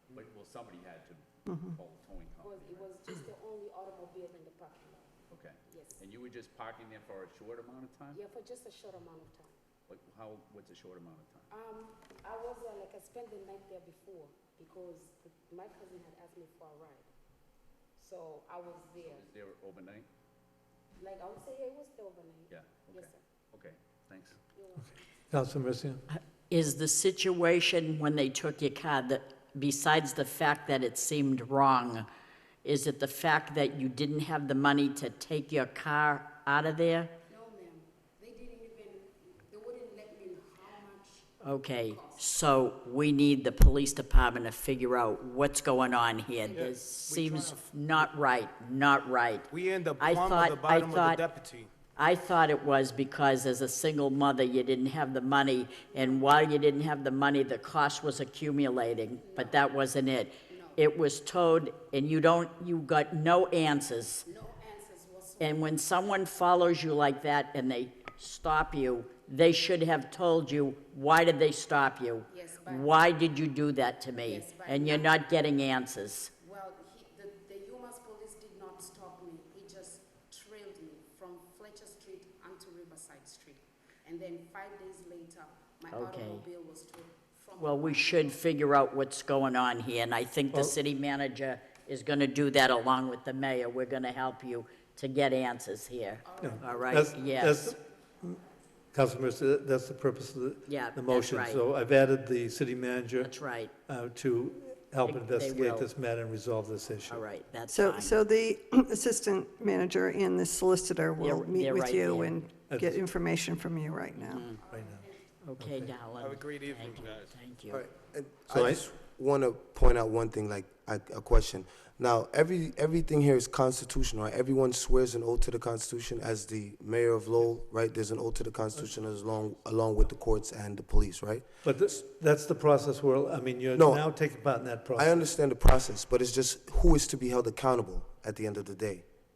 But, well, somebody had to call the towing company, because it Mm-hmm. was just the only automobile in the parking lot, okay? yes. And you were just parking there for a short amount of time? Yeah, for just a short amount of time. What, how, what's a short amount of time? Um, I was, uh, like, I spent the night there before, because the- my cousin had asked me for a ride. So I was there, Was there overnight? like, I would say, yeah, it was still overnight. Yeah, okay, Yes, sir. okay, thanks. You're welcome. Councilor Mercia? Is the situation when they took your car, that, besides the fact that it seemed wrong, is it the fact that you didn't have the money to take your car out of there? No, ma'am, they didn't even, they wouldn't let me know how much Okay, so we need the police department to figure out what's going on here. This seems not right, not right. We in the I plumb thought- of the I bottom of the thought- deputy. I thought it was because as a single mother, you didn't have the money, and while you didn't have the money, the cost was accumulating, but that wasn't it. It was towed, and you don't, you got no answers. no answers whatsoever. And when someone follows you like that and they stop you, they should have told you, why did they stop you? Yes, but- Why did you do that to me? Yes, but- And you're not getting answers. Well, he, the, the UMass police did not stop me. He just trailed me from Fletcher Street onto Riverside Street. And then five days later, my Okay. automobile was towed from. Well, we should figure out what's going on here, and I think the city manager is going to do that along with the mayor. We're going to help you to get answers here. All right, That's- yes. that's- Councilor Mercia, that's the purpose of the. Yeah, The that's motion. right. So I've added the city manager That's right, uh, to help They- they investigate will. this matter and resolve this issue. all right, that's So, fine. so the assistant manager and the solicitor will They're- they're meet right Mm-hmm. with you there. and get information from you right now. right now. Okay, Dallin. Have a great evening, Thank you, guys. Thank you. All right, and So I- I just want to point out one thing, like, a, a question. Now, every, everything here is constitutional, right? Everyone swears an oath to the Constitution as the mayor of Lowell, right? There's an oath to the Constitution as long, along with the courts and the police, right? But this- that's the process where, I mean, you're No. now taking part in that I process. understand the process, but it's just who is to be held accountable at the end of the day?